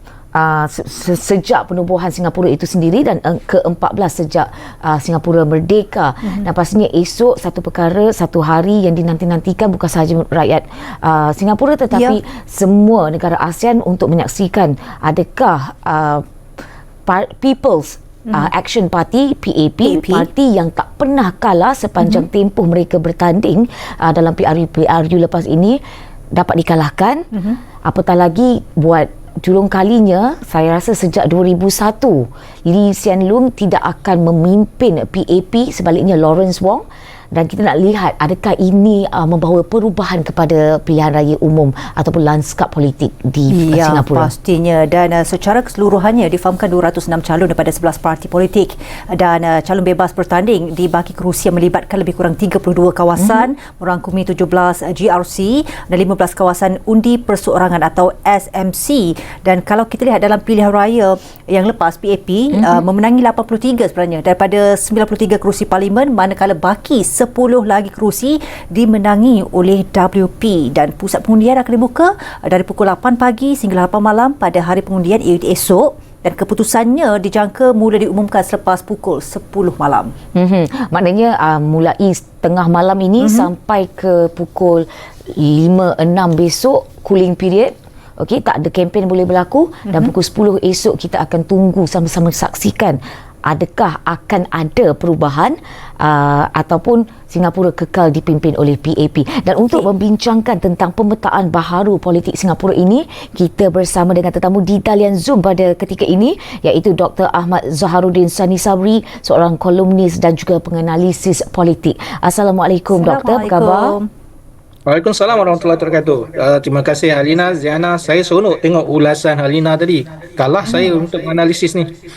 uh, se- sejak penubuhan Singapura itu sendiri dan uh, ke-14 sejak uh, Singapura merdeka. Mm-hmm. Dan pastinya esok satu perkara, satu hari yang dinanti-nantikan bukan sahaja rakyat uh, Singapura tetapi yeah. semua negara ASEAN untuk menyaksikan adakah uh, People's uh, Action Party PAP, PAP parti yang tak pernah kalah sepanjang mm-hmm. tempoh mereka bertanding uh, dalam PRU PRU lepas ini dapat dikalahkan mm-hmm. apatah lagi buat julung kalinya saya rasa sejak 2001 Lee Hsien Loong tidak akan memimpin PAP sebaliknya Lawrence Wong dan kita nak lihat adakah ini uh, membawa perubahan kepada pilihan raya umum ataupun lanskap politik di ya, Singapura. pastinya dan uh, secara keseluruhannya difahamkan 206 calon daripada 11 parti politik dan uh, calon bebas bertanding dibagi kerusi yang melibatkan lebih kurang 32 kawasan mm-hmm. merangkumi 17 GRC dan 15 kawasan undi perseorangan atau SMC dan kalau kita lihat dalam pilihan raya yang lepas PAP mm-hmm. uh, memenangi 83 sebenarnya daripada 93 kerusi parlimen manakala baki 10 lagi kerusi dimenangi oleh WP dan pusat pengundian akan dibuka dari pukul 8 pagi sehingga 8 malam pada hari pengundian iaitu esok dan keputusannya dijangka mula diumumkan selepas pukul 10 malam. Mm-hmm. Maknanya uh, mulai tengah malam ini mm-hmm. sampai ke pukul 5 6 besok cooling period Okey, tak ada kempen boleh berlaku mm-hmm. dan mhm. pukul 10 esok kita akan tunggu sama-sama saksikan adakah akan ada perubahan uh, ataupun Singapura kekal dipimpin oleh PAP dan untuk okay. membincangkan tentang pemetaan baharu politik Singapura ini kita bersama dengan tetamu di talian Zoom pada ketika ini iaitu Dr. Ahmad Zaharuddin Sani Sabri seorang kolumnis dan juga penganalisis politik Assalamualaikum, Assalamualaikum. Doktor apa khabar Waalaikumsalam warahmatullahi wabarakatuh. Uh, terima kasih Halina, Ziana. Saya seronok tengok ulasan Halina tadi. Kalah hmm. saya untuk menganalisis ni.